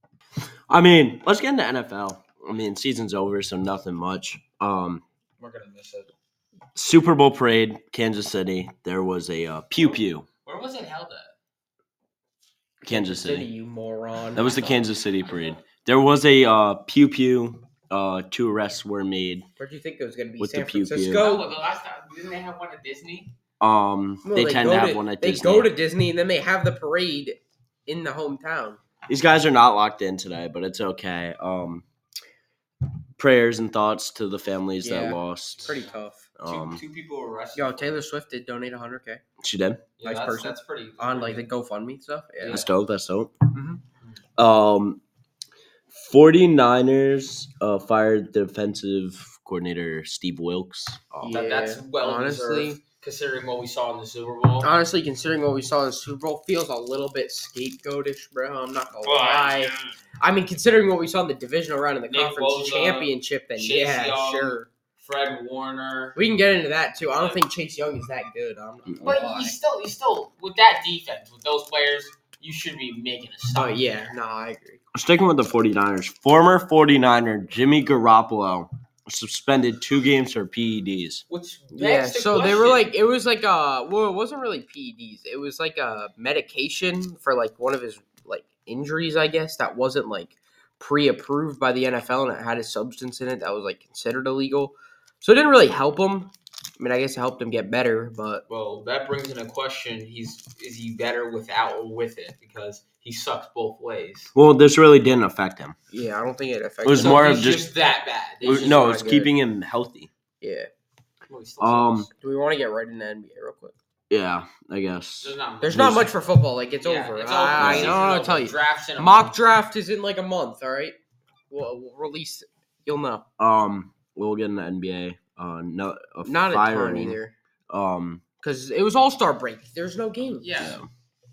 I mean, let's get into NFL. I mean, season's over, so nothing much. Um, We're gonna miss it. Super Bowl parade, Kansas City. There was a uh, pew pew, Where was it held at? Kansas City. you moron. That was the Kansas City parade. There was a uh, pew pew. Uh, two arrests were made. Where do you think it was going to be? With the San pew pew. No, Francisco. but the last time didn't they have one at Disney? Um, No, they, tend go to have one at They Disney. go to Disney and then they have the parade in the hometown. These guys are not locked in today, but it's okay. Um, prayers and thoughts to the families Yeah, that lost. Pretty tough. Um, two, two people were arrested. Yo, Taylor Swift did donate 100k she did. yeah, nice that's, person. That's pretty. on like the GoFundMe stuff. Yeah. That's dope. That's dope. Mhm. Um, 49ers uh, fired defensive coordinator Steve Wilkes. Um, That, that's Yeah, well honestly. Oh, deserved, considering what we saw in the Super Bowl. Honestly, considering what we saw in the Super Bowl, feels a little bit scapegoatish, bro. I'm not gonna lie. I mean, considering what we saw in the divisional round in the Nick conference Bosa, championship, then Chase yeah, Young. sure. Fred Warner. We can get into that too. I don't think Chase Young is that good. I'm not But gonna lie. you still, you still, with that defense, with those players, you should be making a Oh stop. yeah, no, I agree. Sticking with the 49ers, former 49er Jimmy Garoppolo suspended two games for E PEDs. Which Yeah, begs the so they were question, like, it was like a, well, it wasn't really PEDs. It was like a medication for like one of his like injuries, I guess, that wasn't like pre-approved by the NFL and it had a substance in it that was like considered illegal. So it didn't really help him. I mean, I guess it helped him get better, but Well, that brings in a question: He's is he better without or with it? Because he sucks both ways. Well, this really didn't affect him. yeah, I don't think it affected. It was him. more he's of just, just- that bad. It's It- just- no, not it's good. keeping him healty. Yeah. Well, he still Um, sucks. Do we want to get right into NBA real quick? Yeah, I guess. there's not much. There's not Who's- much for football. Like it's Yeah, over. it's I, I Season's don't know what over. to tell you. Drafts in a Mock month. draft is in like a month. All right, we'll, we'll release. it. You'll know. Um, we'll get into NBA. Uh, no, a Not a ton firing. either. Um, because it was All Star break. There's no game. Yeah.